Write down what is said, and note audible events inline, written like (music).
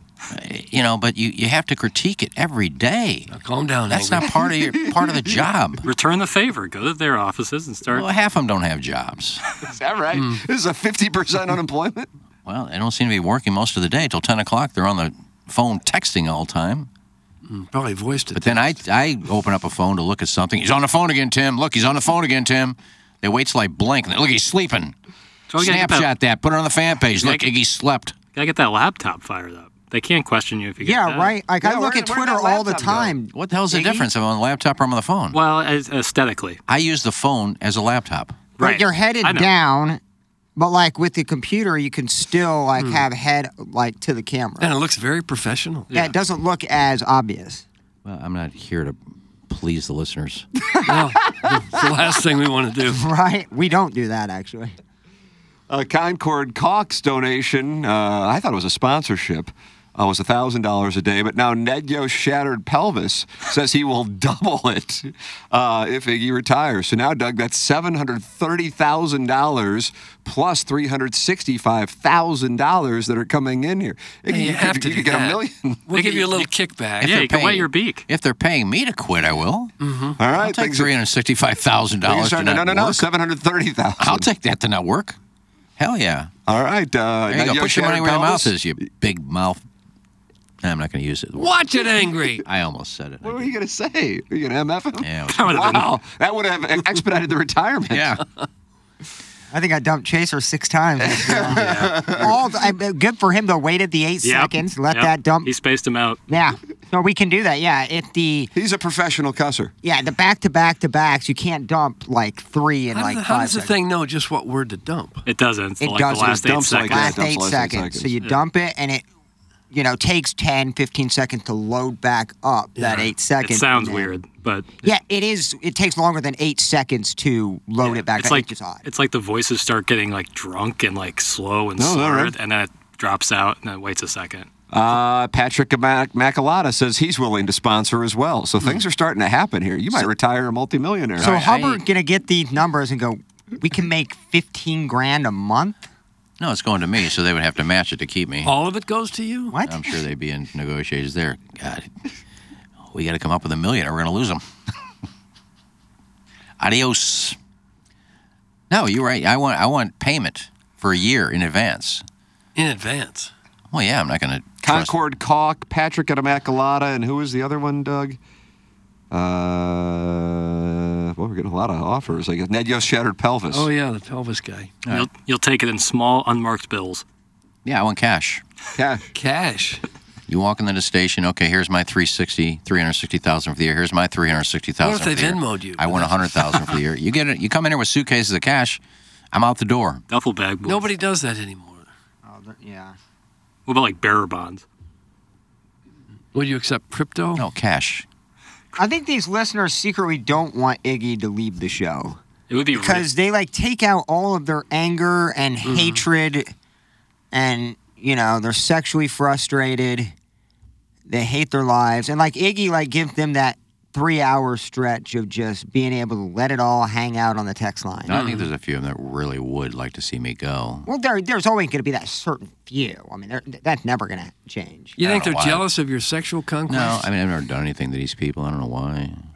Uh, You know, but you, you have to critique it every day. calm down. That's Angry. not part of your part of the job. Return the favor. Go to their offices and start. Well, half of them don't have jobs. Is that right? This is a 50% unemployment? Well, they don't seem to be working most of the day till ten o'clock. They're on the phone texting all the time. Mm, Probably voiced it. But then I I open up a phone to look at something. He's on the phone again, Tim. Look, he's on the phone again, Tim. They wait till I blink. And they, look, he's sleeping. So we gotta get that- Snapshot that, Put it on the fan page. Yeah, Look, I- Iggy slept. Gotta get that laptop fired up. They can't question you if you get Yeah, that. right. Like Yeah, I look at where- where did Twitter that all the laptop go? time. What the hell's the Iggy? difference if I'm on the laptop or I'm on the phone? Well, as, aesthetically, I use the phone as a laptop. Right. Like you're headed I know. down, but like with the computer, you can still like have head like to the camera. Hmm. And it looks very professional. Yeah, it doesn't look as obvious. (laughs) Well, I'm not here to please the listeners. It's the last thing we want to do. Right? We don't do that actually. A Concord Cox donation, uh, I thought it was a sponsorship, uh, was $1,000 a day, but now Nedyo's shattered pelvis says he will (laughs) double it uh, if he retires. So now, Doug, that's $730,000 plus $365,000 that are coming in here. It- Hey, you have could, to you do could get a that. Mm-hmm. million. We'll give you a little kickback. If they're paying- If they're paying me to quit, I (laughs) will. All right, I'll take things- three hundred sixty-five thousand Things are dollars. starting to- no, no, no, seven hundred thirty thousand. I'll take that to not work. Hell yeah. All right. Uh, There you Nedyo go. Put your money shattered where your pelvis. mouth is, you big mouth. Nah, I'm not going to use it. Watch it, angry. I almost said it. What were you going to say? Were you going to MF him? Yeah, it was- wow, that would have expedited the retirement. (laughs) Yeah. I think I dumped Chaser six times. (laughs) (laughs) All I, good for him to wait at the eight Yep, seconds, let yep. that dump. He spaced him out. Yeah, so we can do that. Yeah, if the He's a professional cusser. yeah the back to back to backs, you can't dump like three in How, like does, how five does the seconds. thing know just what word to dump? It doesn't. It's It like does. the last it eight dumps seconds. last eight seconds. So you dump it, and it you know takes 10, 15 seconds to load back up that eight seconds. It sounds and then- weird, but Yeah, it is. It takes longer than eight seconds to load it back it's up. like which is odd. it's like the voices start getting like drunk and like slow and No, they're slurred, right. and then it drops out and then it waits a second. Uh, Patrick Mac- Macalata says he's willing to sponsor as well. So things are starting to happen here. You might retire a multimillionaire. So Hubbard gonna get these numbers and go. We can make fifteen grand a month. No, it's going to me, so they would have to match it to keep me. All of it goes to you? What? I'm sure they'd be in negotiations there. God, we got to come up with a million or we're going to lose them. (laughs) Adios. No, you're right. I want I want payment for a year in advance. In advance. Well, yeah, I'm not going to. Concord Calk, Patrick Macalata, and who was the other one, Doug? Uh, well, we're getting a lot of offers. I guess Nedyo's shattered pelvis. Oh, yeah, the pelvis guy. You'll, you'll take it in small, unmarked bills. Yeah, I want cash. Cash. Cash. You walk into the station. Okay, here's my 360, 360,000 for the year. Here's my 360,000 What if for the they year. Venmo'd you? I want 100,000 for the year. You get it. You come in here with suitcases of cash. I'm out the (laughs) door. Duffel bag. Bills. Nobody does that anymore. Oh, Yeah. What about like bearer bonds? Would you accept crypto? No, cash. I think these listeners secretly don't want Iggy to leave the show It would be Mm-hmm. because they like take out all of their anger and hatred, and you know they're sexually frustrated. They hate their lives, and like Iggy, like give them that three hour stretch of just being able to let it all hang out on the text line. And I Hmm. think there's a few of them that really would like to see me go. well, there, there's always going to be that certain few. I mean, there, that's never going to change. You I think don't they're know why. jealous of your sexual conquest? No, I mean I've never done anything to these people. I don't know (laughs) why.